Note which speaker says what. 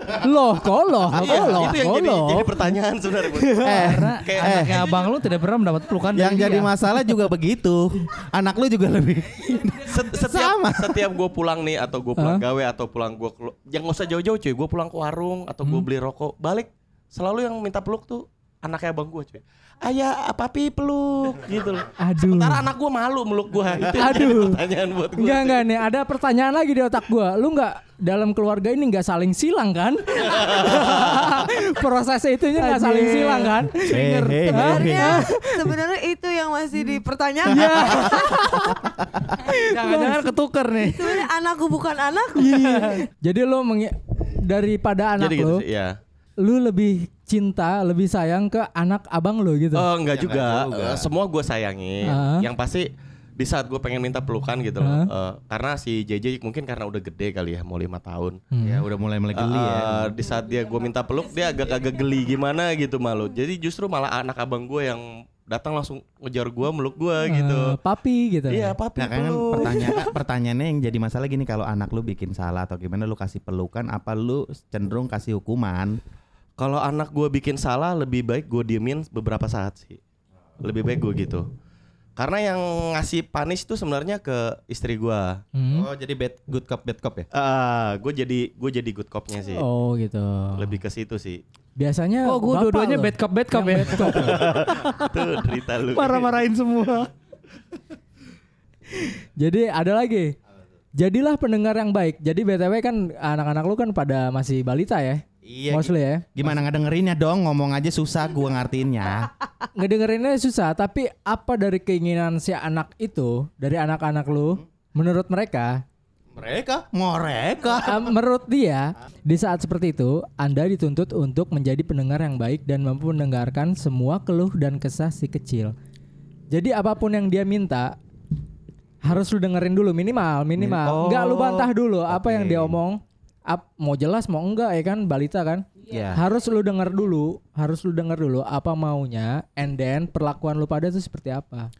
Speaker 1: Loh,
Speaker 2: Oh,
Speaker 1: koloh, koloh,
Speaker 2: Iya, itu yang jadi,
Speaker 1: koloh.
Speaker 2: jadi pertanyaan sebenarnya. Bun.
Speaker 3: Karena
Speaker 2: Kayak- eh,
Speaker 3: anaknya Ya, abang lu tidak pernah mendapat pelukan
Speaker 4: Yang
Speaker 3: dari
Speaker 4: jadi
Speaker 3: dia.
Speaker 4: masalah juga begitu. Anak lu juga lebih.
Speaker 2: Set- setiap setiap gue pulang nih atau gue pulang gawe atau pulang gue yang nggak usah jauh-jauh cuy gue pulang ke warung atau gue beli rokok balik selalu yang minta peluk tuh anaknya abang gue cuy ayah papi peluk gitu loh
Speaker 1: Aduh.
Speaker 2: sementara anak gue malu meluk gue itu yang jadi
Speaker 1: Aduh.
Speaker 2: pertanyaan buat gue
Speaker 1: Enggak enggak nih, ada pertanyaan lagi di otak gua. Lu enggak dalam keluarga ini enggak saling silang kan? Proses itunya enggak saling silang kan?
Speaker 4: Trigger. Hey, hey, hey, hey.
Speaker 1: Hah?
Speaker 5: Sebenarnya, Iya. sebenarnya itu yang masih
Speaker 4: Hmm.
Speaker 5: dipertanyakan.
Speaker 4: Iya.
Speaker 3: Jangan-jangan ketuker nih.
Speaker 5: Sebenarnya anakku bukan anakku.
Speaker 4: Iya.
Speaker 1: Jadi lu mengi- daripada anak
Speaker 2: jadi gitu
Speaker 1: lu,
Speaker 2: sih ya
Speaker 1: lu lebih cinta, lebih sayang ke anak abang lu gitu.
Speaker 2: Oh enggak juga. Eh, semua gue sayangi.
Speaker 1: Ah.
Speaker 2: Yang pasti di saat gue pengen minta pelukan gitu loh. Eh, karena si JJ mungkin karena udah gede kali ya, mau lima tahun.
Speaker 3: Hmm.
Speaker 4: Ya udah mulai mulai geli ya.
Speaker 2: Eh, di saat dia gue minta peluk dia agak-agak geli gimana gitu malu. Jadi justru malah anak abang gue yang datang langsung ngejar gue meluk gue gitu.
Speaker 1: Eh, papi gitu.
Speaker 2: Iya papi
Speaker 4: Nah, kan
Speaker 2: peluk.
Speaker 4: pertanyaan pertanyaannya yang jadi masalah gini kalau anak lu bikin salah atau gimana lu kasih pelukan apa lu cenderung kasih hukuman?
Speaker 2: Kalau anak gue bikin salah lebih baik gue diemin beberapa saat sih. Lebih baik gue gitu. Karena yang ngasih panis tuh sebenarnya ke istri gue.
Speaker 1: Hmm?
Speaker 4: Oh, jadi bad good cop bad cop ya?
Speaker 2: Ah, gue jadi gue jadi good copnya sih.
Speaker 1: Oh gitu.
Speaker 2: Lebih ke situ sih.
Speaker 1: Biasanya
Speaker 3: Oh, gue
Speaker 1: bapak
Speaker 3: dua-duanya
Speaker 1: lo
Speaker 3: bad cop bad cop
Speaker 1: yang
Speaker 3: ya.
Speaker 1: bad cop lo.
Speaker 2: Itu cerita lu.
Speaker 3: Marah-marahin semua.
Speaker 1: Jadi ada lagi. Jadilah pendengar yang baik. Jadi BTW kan anak-anak lu kan pada masih balita ya.
Speaker 4: Iya.
Speaker 1: Mostly ya.
Speaker 4: Gimana ngedengerinnya dong? Ngomong aja susah gua ngertiinnya.
Speaker 1: Ngedengerinnya susah, tapi apa dari keinginan si anak itu dari anak-anak lu menurut mereka
Speaker 4: Mereka, mereka.
Speaker 1: eh, menurut dia di saat seperti itu Anda dituntut untuk menjadi pendengar yang baik dan mampu mendengarkan semua keluh dan kesah si kecil. Jadi apapun yang dia minta harus lu dengerin dulu minimal minimal.
Speaker 4: Oh,
Speaker 1: Enggak lu bantah dulu apa yang
Speaker 4: oke.
Speaker 1: dia omong. Ap- mau jelas mau enggak ya kan balita kan?
Speaker 4: Iya.
Speaker 1: Harus lu denger dulu, harus lu denger dulu apa maunya and then perlakuan lu pada itu seperti apa.